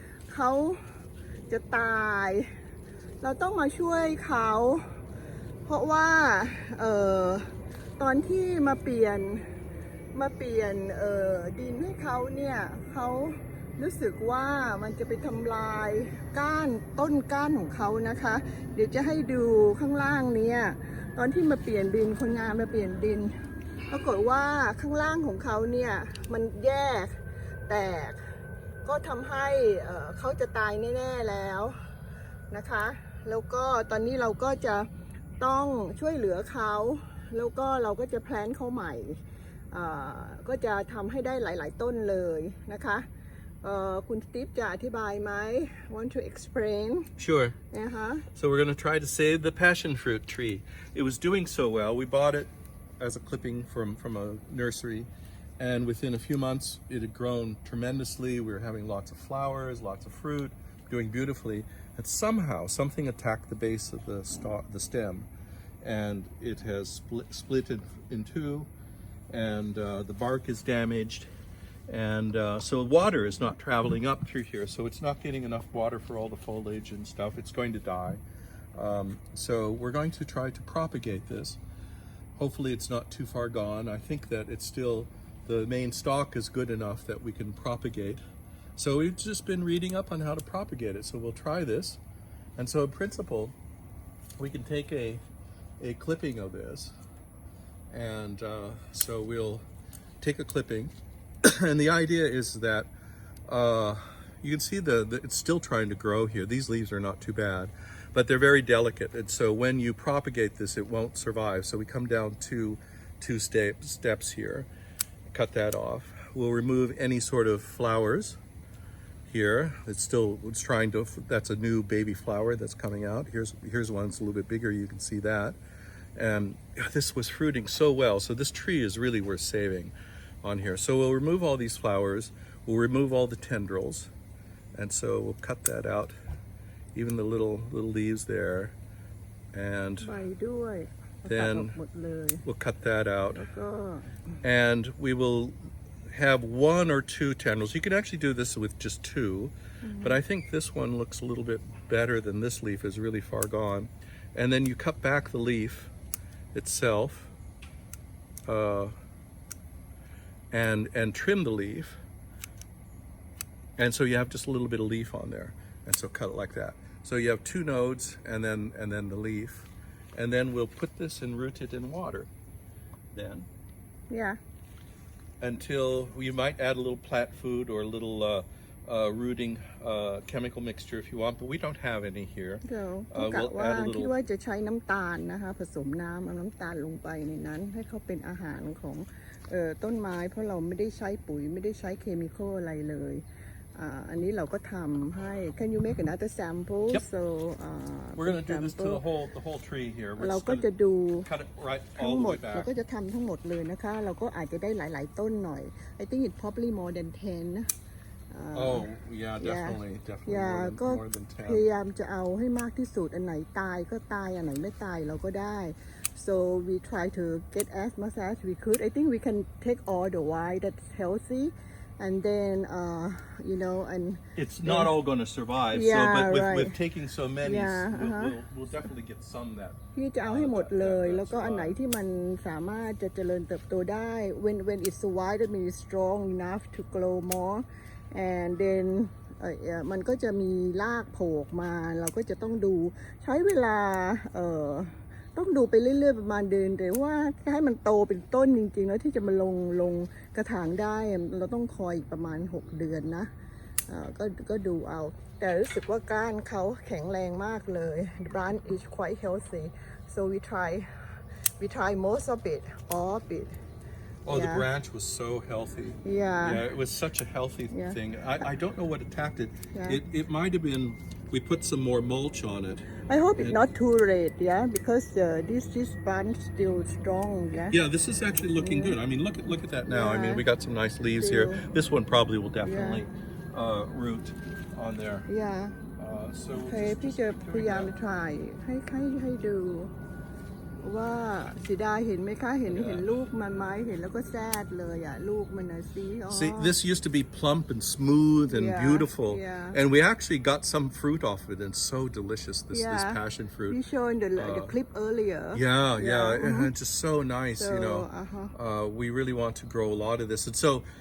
เขาจะตาย เราต้องมาช่วยเขา เพราะว่าเออตอนที่มาเปลี่ยนมาเปลี่ยนเออดินให้เขาเนี่ยเขา รู้สึกว่ามันจะไปทำลายก้านต้นก้านของเขานะคะ เดี๋ยวจะให้ดูข้างล่างเนี่ยตอนที่มาเปลี่ยนดินคนงานมาเปลี่ยนดินปรากฏว่าข้างล่างของเขาเนี่ยมันแยกแตก ก็ทำให้เเขาจะตายแน่ๆแล้วนะคะ แล้วก็ตอนนี้เราก็จะต้องช่วยเหลือเขา แล้วก็เราก็จะแพลนเขาใหม่ก็จะทำให้ได้หลาย ๆ ต้นเลยนะคะ uh, want to explain Sure. นะคะ So we're going to try to save the passion fruit tree. It was doing so well. We bought it as a clipping from, from a nursery. And within a few months, it had grown tremendously. We were having lots of flowers, lots of fruit, doing beautifully. And somehow, something attacked the base of the, stalk, the stem. And it has split, split in, in two. And uh, the bark is damaged. And uh, so water is not traveling up through here, so it's not getting enough water for all the foliage and stuff. It's going to die. Um, so we're going to try to propagate this. Hopefully, it's not too far gone. I think that it's still the main stalk is good enough that we can propagate. So we've just been reading up on how to propagate it. So we'll try this. And so, in principle, we can take a a clipping of this, and uh, so we'll take a clipping, and the idea is that uh, you can see the, the it's still trying to grow here. These leaves are not too bad, but they're very delicate, and so when you propagate this, it won't survive. So we come down two two step, steps here, cut that off. We'll remove any sort of flowers here. It's still it's trying to. That's a new baby flower that's coming out. Here's here's one that's a little bit bigger. You can see that, and this was fruiting so well. So this tree is really worth saving on here. So we'll remove all these flowers, we'll remove all the tendrils, and so we'll cut that out, even the little little leaves there, and then we'll cut that out, and we will have one or two tendrils. You can actually do this with just 2 but I think this one looks a little bit better than this leaf is really far gone. And then you cut back the leaf itself. Uh, and, and trim the leaf. And so you have just a little bit of leaf on there. And so cut it like that. So you have two nodes and then, and then the leaf. And then we'll put this and root it in water then. Yeah. Until you might add a little plant food or a little uh, uh, rooting uh, chemical mixture if you want, but we don't have any here. No. Uh, we'll add a little ต้นไม้เพราะเราไม่ได้ใช้ปุ๋ยไม่ได้ใช้เคมีคอลอะไรเลยอ่าอันนี้เราก็ทำให้ Can you make another sample Yep. so อ่า We're going to do this to the sample whole the whole tree here. We're เรา just ก็ gonna จะดู cut it right ทั้ง all ห the มด way เรา back. ก็จะทำทั้งหมดเลยนะคะ เราก็อาจจะได้หลาย ๆ ต้นหน่อย I think it probably more than 10อ่า Oh yeah, definitely, definitely อย่า more than, ก็ more than พยา ten. ยามจะเอาให้มากที่สุดอันไหนตายก็ตายอันไหนไม่ตายเราก็ได้ so we try to get as much as we could I think we can take all the white that's healthy and then uh you know and It's not all going to survive. Yeah, so, but with, right. with taking so many, Yeah, we'll, uh-huh. we'll, we'll definitely get some that พี่จะเอาให้หมดเลย that- that แล้วก็อันไหน survive. ที่มันสามารถจะเจริญเติบโตได้ when when it's white that means strong enough to grow more and then เอ่อเอ่อมันก็จะมีรากโผล่ออกมาเราก็จะต้องดูใช้เวลาเอ่อ ต้องดูไปเรื่อยๆประมาณเดือนแต่ว่าให้มันโตเป็นต้นจริงๆ แล้วที่จะมาลงลงกระถางได้ เราต้องคอยอีกประมาณ 6 เดือนนะเอ่อก็ก็ดูเอา แต่รู้สึกว่าก้านเขาแข็งแรงมากเลย The branch is quite healthy so we try we try most of it all of it Oh, the Yeah. branch was so healthy. Yeah. Yeah, it was such a healthy Yeah. thing. I, I don't know what attacked it. Yeah. It it might have been we put some more mulch on it. I hope it's not too late, yeah, because uh, this this bunch still strong, yeah. Yeah, this is actually looking good. I mean, look at look at that now. I mean, we got some nice leaves still. here. This one probably will definitely uh, root on there. Yeah. Uh, so เคยพี่จะพยายามถ่ายให้ให้ให้ดู ว่าเสียดายเห็นไหมคะเห็นเห็นลูกมันไหมเห็นแล้วก็แซดเลยอ่ะลูกมันนะซี See, this used to be plump and smooth and Yeah, beautiful, yeah. and we actually got some fruit off of it, and so delicious this this passion fruit. You showed the the uh, clip earlier. Yeah, yeah, and mm-hmm. it's just so nice. you know, uh-huh. Uh, we really want to grow a lot of this, and so